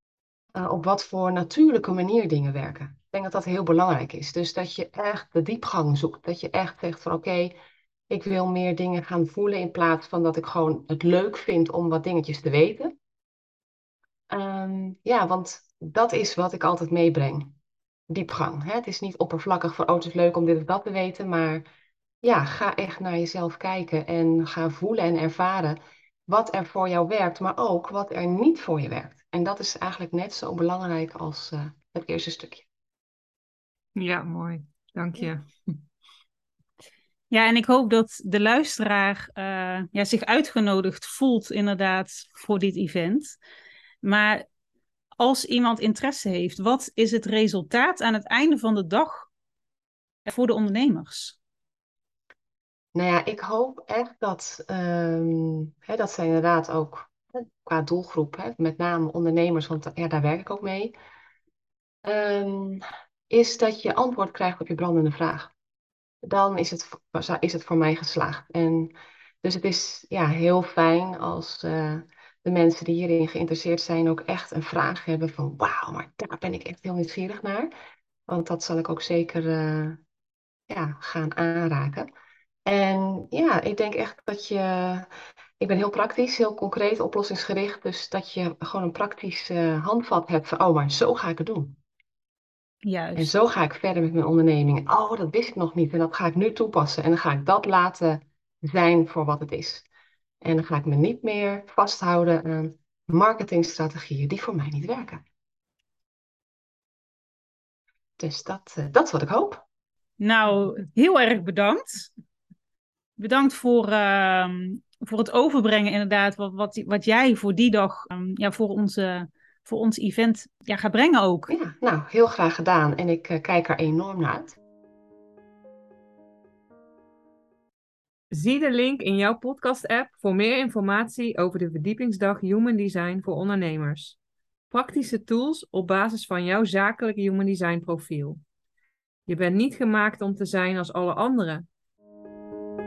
uh, op wat voor natuurlijke manier dingen werken. Ik denk dat dat heel belangrijk is. Dus dat je echt de diepgang zoekt. Dat je echt zegt van oké, ik wil meer dingen gaan voelen in plaats van dat ik gewoon het leuk vind om wat dingetjes te weten. Um, ja, want dat is wat ik altijd meebreng. Diepgang. Hè? Het is niet oppervlakkig van oh, het is leuk om dit of dat te weten, maar ja, ga echt naar jezelf kijken en ga voelen en ervaren wat er voor jou werkt, maar ook wat er niet voor je werkt. En dat is eigenlijk net zo belangrijk als uh, het eerste stukje. Ja, mooi. Dank je. Ja, en ik hoop dat de luisteraar uh, ja, zich uitgenodigd voelt inderdaad voor dit event. Maar als iemand interesse heeft, wat is het resultaat aan het einde van de dag voor de ondernemers? Nou ja, ik hoop echt dat, um, hè, dat zij inderdaad ook qua doelgroep, hè, met name ondernemers, want ja, daar werk ik ook mee, um, is dat je antwoord krijgt op je brandende vraag. Dan is het, is het voor mij geslaagd. En dus het is ja, heel fijn als uh, de mensen die hierin geïnteresseerd zijn ook echt een vraag hebben van wauw, maar daar ben ik echt heel nieuwsgierig naar. Want dat zal ik ook zeker uh, ja, gaan aanraken. En ja, ik denk echt dat je. Ik ben heel praktisch, heel concreet, oplossingsgericht. Dus dat je gewoon een praktisch uh, handvat hebt van, oh, maar zo ga ik het doen. En Juist. zo ga ik verder met mijn onderneming. Oh, dat wist ik nog niet en dat ga ik nu toepassen. En dan ga ik dat laten zijn voor wat het is. En dan ga ik me niet meer vasthouden aan marketingstrategieën die voor mij niet werken. Dus dat, eh, dat is wat ik hoop. Nou, heel erg bedankt. Bedankt voor, ehm, voor het overbrengen, inderdaad, wat, wat, wat jij voor die dag, ehm, ja, voor, onze, voor ons event ja, gaat brengen ook. Ja, nou, heel graag gedaan. En ik eh, kijk er enorm naar uit. Zie de link in jouw podcast-app voor meer informatie over de verdiepingsdag Human Design voor ondernemers. Praktische tools op basis van jouw zakelijke Human Design profiel. Je bent niet gemaakt om te zijn als alle anderen.